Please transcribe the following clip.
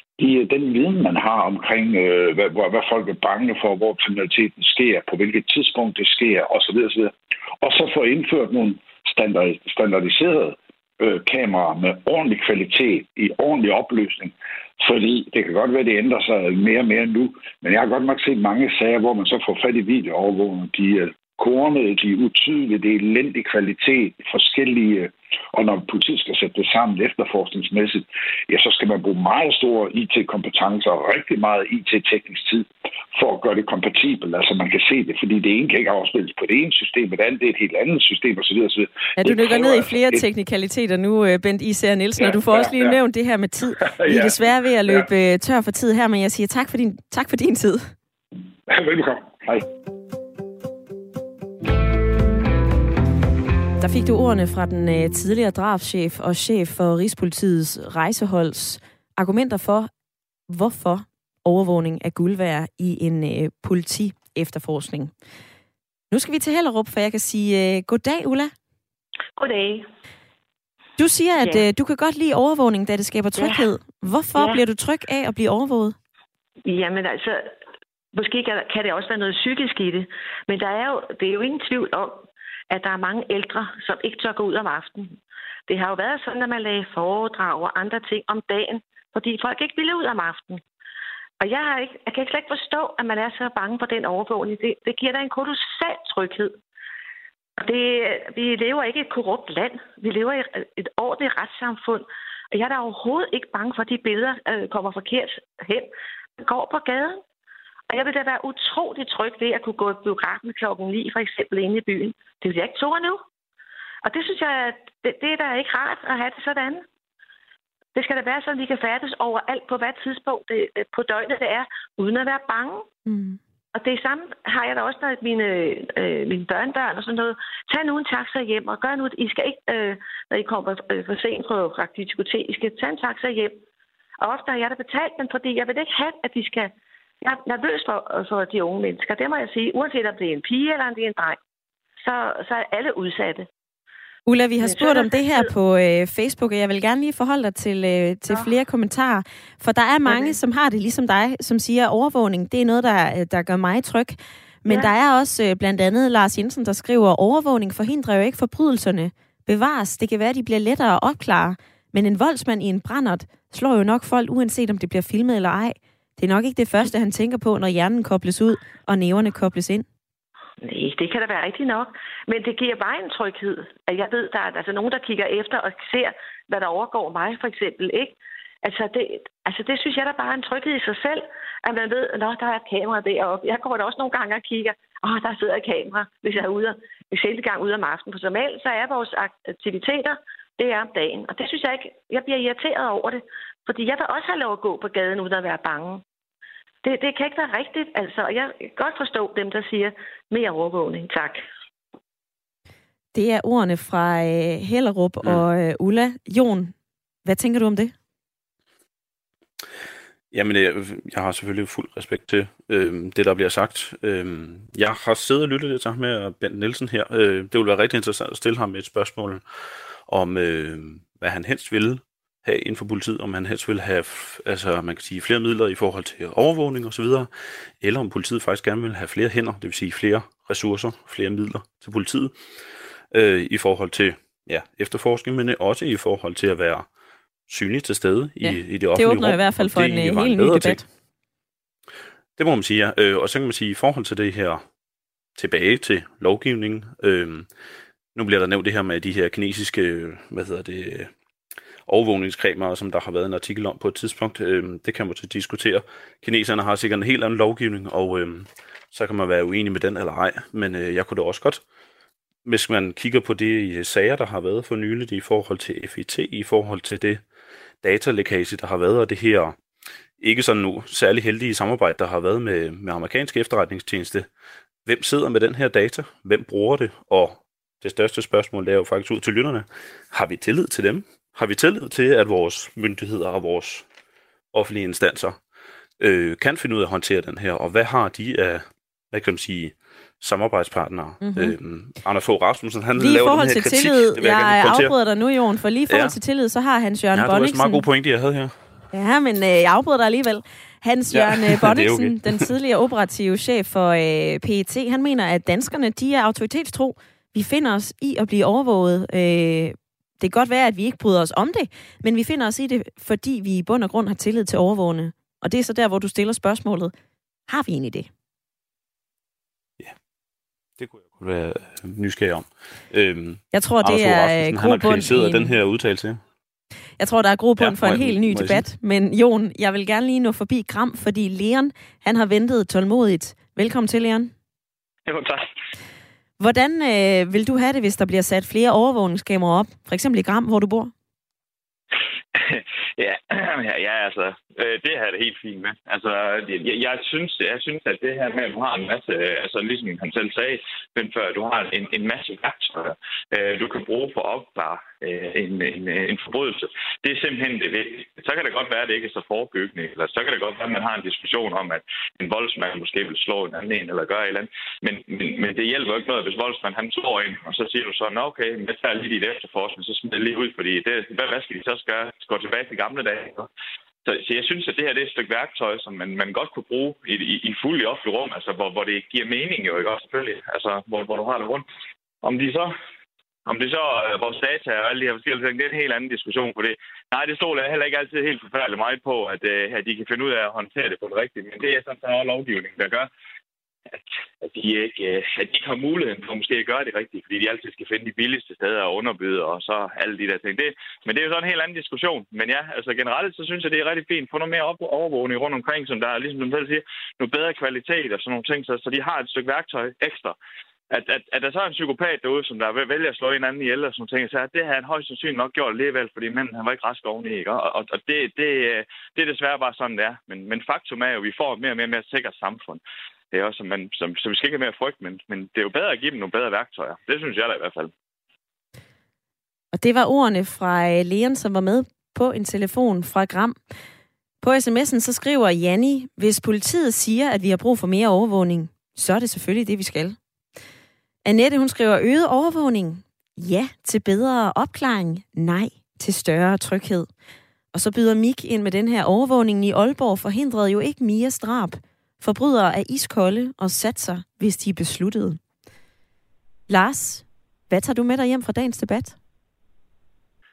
de, øh, den viden, man har omkring, øh, hvad, hvad, hvad folk er bange for, hvor kriminaliteten sker, på hvilket tidspunkt det sker, osv. osv. Og så få indført nogle standard, standardiserede øh, kameraer med ordentlig kvalitet, i ordentlig opløsning. Fordi det kan godt være, at det ændrer sig mere og mere nu, men jeg har godt nok set mange sager, hvor man så får fat i videoovervågning. De øh, er kornet, de er utydelige, det er elendig kvalitet, forskellige, og når politiet skal sætte det sammen efterforskningsmæssigt, ja, så skal man bruge meget store IT-kompetencer og rigtig meget IT-teknisk tid for at gøre det kompatibelt, altså man kan se det, fordi det ene kan ikke afspilles på det ene system, og det andet det er et helt andet system osv. osv. Ja, du dykker ned i flere altså teknikaliteter nu, øh, Bent Især Nielsen, ja, og du får ja, også lige ja. nævnt det her med tid. Vi er desværre ved at løbe ja. Øh, tør for tid her, men jeg siger tak for din, tak for din tid. Velkommen. Hej. Der fik du ordene fra den øh, tidligere drabschef og chef for Rigspolitiets rejseholds argumenter for, hvorfor overvågning er guld værd i en øh, politi-efterforskning. Nu skal vi til Hellerup, for jeg kan sige øh, goddag, Ulla. Goddag. Du siger, at ja. øh, du kan godt lide overvågning, da det skaber tryghed. Ja. Hvorfor ja. bliver du tryg af at blive overvåget? Jamen altså, måske kan det også være noget psykisk i det, men der er jo, det er jo ingen tvivl om, at der er mange ældre, som ikke tør gå ud om aftenen. Det har jo været sådan, at man lagde foredrag og andre ting om dagen, fordi folk ikke ville ud om aftenen. Og jeg, har ikke, jeg kan slet ikke forstå, at man er så bange for den overvågning. Det, det giver da en kolossal tryghed. Det, vi lever ikke i et korrupt land. Vi lever i et ordentligt retssamfund. Og jeg er da overhovedet ikke bange for, at de billeder øh, kommer forkert hen. Man går på gaden. Og jeg vil da være utrolig tryg ved at kunne gå i biografen klokken 9, for eksempel inde i byen. Det vil jeg ikke tåre nu. Og det synes jeg, det, det er da ikke rart at have det sådan. Det skal da være sådan, vi kan færdes overalt på hvad tidspunkt det, på døgnet det er, uden at være bange. Mm. Og det samme har jeg da også, når mine, øh, mine børnebørn og sådan noget. Tag nu en taxa hjem, og gør nu, I skal ikke, øh, når I kommer øh, for sent på praktisk diskotek, I skal tage en taxa hjem. Og ofte har jeg da betalt dem, fordi jeg vil ikke have, at de skal jeg er nervøs for, for de unge mennesker. Det må jeg sige. Uanset om det er en pige eller om det er en dreng, så, så er alle udsatte. Ulla, vi har spurgt om det her på øh, Facebook, og jeg vil gerne lige forholde dig til, øh, til ja. flere kommentarer. For der er mange, okay. som har det ligesom dig, som siger, at overvågning, det er noget, der, der gør mig tryg. Men ja. der er også øh, blandt andet Lars Jensen, der skriver, at overvågning forhindrer jo ikke forbrydelserne. Bevares, det kan være, at de bliver lettere at opklare. Men en voldsmand i en brændert slår jo nok folk, uanset om det bliver filmet eller ej. Det er nok ikke det første, han tænker på, når hjernen kobles ud, og næverne kobles ind. Nej, det kan da være rigtigt nok. Men det giver bare en tryghed. At jeg ved, der er altså nogen, der kigger efter og ser, hvad der overgår mig, for eksempel. Ikke? Altså, det, altså, det synes jeg der bare er en tryghed i sig selv, at man ved, at der er et kamera deroppe. Jeg går da også nogle gange og kigger, åh, oh, der sidder et kamera, hvis jeg er ude en sjældent gang ud om aftenen. For som så er vores aktiviteter, det er om dagen. Og det synes jeg ikke, jeg bliver irriteret over det. Fordi jeg vil også have lov at gå på gaden uden at være bange. Det, det kan ikke være rigtigt, altså. Og jeg kan godt forstå dem, der siger mere overvågning. Tak. Det er ordene fra øh, Hellerup mm. og øh, Ulla. Jon, hvad tænker du om det? Jamen, jeg, jeg har selvfølgelig fuld respekt til øh, det, der bliver sagt. Øh, jeg har siddet og lyttet lidt sammen med Bent Nielsen her. Øh, det ville være rigtig interessant at stille ham et spørgsmål om, øh, hvad han helst ville have inden for politiet, om han helst vil have altså, man kan sige, flere midler i forhold til overvågning osv., eller om politiet faktisk gerne vil have flere hænder, det vil sige flere ressourcer, flere midler til politiet, øh, i forhold til ja, efterforskning, men også i forhold til at være synlig til stede ja, i, i det offentlige Det åbner rum, i hvert fald for en, en helt ny debat. Ting. Det må man sige, ja. Øh, og så kan man sige, i forhold til det her tilbage til lovgivningen, øh, nu bliver der nævnt det her med de her kinesiske, hvad hedder det, overvågningskameraer, som der har været en artikel om på et tidspunkt. Øh, det kan man så diskutere. Kineserne har sikkert en helt anden lovgivning, og øh, så kan man være uenig med den eller ej. Men øh, jeg kunne da også godt, hvis man kigger på de øh, sager, der har været for nyligt i forhold til FIT, i forhold til det datalækage, der har været, og det her ikke sådan nu særlig heldige samarbejde, der har været med, med amerikanske efterretningstjeneste. Hvem sidder med den her data? Hvem bruger det? Og det største spørgsmål er jo faktisk ud til lytterne. Har vi tillid til dem? Har vi tillid til, at vores myndigheder og vores offentlige instanser øh, kan finde ud af at håndtere den her? Og hvad har de af, hvad kan man sige, samarbejdspartnere. Mm-hmm. Øhm, Anders Fogh Rasmussen, han lige laver forhold den her til kritik. Tillid, jeg, jeg afbryder dig nu, Jon, for lige i forhold ja. til tillid, så har Hans Jørgen ja, Bonniksen... Ja, det var en meget god pointe, jeg havde her. Ja, men øh, jeg afbryder dig alligevel. Hans Jørgen ja, Bonniksen, okay. den tidligere operative chef for øh, PET, han mener, at danskerne de er autoritetstro. Vi finder os i at blive overvåget. Øh, det kan godt være, at vi ikke bryder os om det, men vi finder os i det, fordi vi i bund og grund har tillid til overvågende. Og det er så der, hvor du stiller spørgsmålet. Har vi egentlig det? Det kunne jeg kunne være nysgerrig om. Øhm, jeg tror, det er grobund i en... den her udtalelse. Jeg tror, der er grobund ja, for en helt ny debat. Men Jon, jeg vil gerne lige nå forbi Gram, fordi Leon, han har ventet tålmodigt. Velkommen til, Leon. Jo, tak. Hvordan øh, vil du have det, hvis der bliver sat flere overvågningskameraer op? For eksempel i Gram, hvor du bor? ja, ja, ja, altså, øh, det her er det helt fint med. Altså, jeg, jeg, synes, jeg synes, at det her med, at du har en masse, øh, altså ligesom han selv sagde, men før, du har en, en masse værktøjer, øh, du kan bruge for at opklare øh, en, en, øh, en forbrydelse. Det er simpelthen det vigtige. Så kan det godt være, at det ikke er så forebyggende, eller så kan det godt være, at man har en diskussion om, at en voldsmand måske vil slå en anden en, eller gøre et eller andet. Men, men, men det hjælper ikke noget, hvis voldsmanden han slår ind, og så siger du så, okay, jeg tager lige dit efterforskning, så smider lige ud, fordi det, hvad, hvad skal de så gøre? Gå tilbage til gamle dage. Så, så jeg synes, at det her det er et stykke værktøj, som man, man godt kunne bruge i, i, i fuld i offentlig rum, altså hvor, hvor det giver mening jo, ikke også selvfølgelig, altså hvor, hvor du har det rundt. Om de så om det så er vores data og alle de her forskellige ting, det er en helt anden diskussion på det. Nej, det stoler jeg heller ikke altid helt forfærdeligt meget på, at, øh, at de kan finde ud af at håndtere det på det rigtige. Men det er sådan, der er lovgivning, der gør, at, at, de ikke, øh, at de ikke har muligheden for måske at gøre det rigtigt, fordi de altid skal finde de billigste steder at underbyde, og så alle de der ting. Det, men det er jo sådan en helt anden diskussion. Men ja, altså generelt, så synes jeg, det er rigtig fint. Få noget mere op- overvågning rundt omkring, som der er, ligesom du selv siger, noget bedre kvalitet og sådan nogle ting, så, så de har et stykke værktøj ekstra at, at, at der så er en psykopat derude, som der vælger at slå en anden ihjel og sådan ting, så det har han højst sandsynligt nok gjort alligevel, fordi manden han var ikke rask oveni, ikke? Og, og, og det, det, øh, det er desværre bare sådan, det er. Men, men faktum er jo, at vi får et mere og mere, mere sikkert samfund. Det er også, man, som, så vi skal ikke have mere frygt, men, men det er jo bedre at give dem nogle bedre værktøjer. Det synes jeg da i hvert fald. Og det var ordene fra øh, Leon, som var med på en telefon fra Gram. På sms'en så skriver Janni, hvis politiet siger, at vi har brug for mere overvågning, så er det selvfølgelig det, vi skal. Annette, hun skriver øget overvågning. Ja til bedre opklaring. Nej til større tryghed. Og så byder Mik ind med den her overvågning i Aalborg forhindrede jo ikke Mias drab. Forbrydere er iskolde og satser, hvis de er besluttede. Lars, hvad tager du med dig hjem fra dagens debat?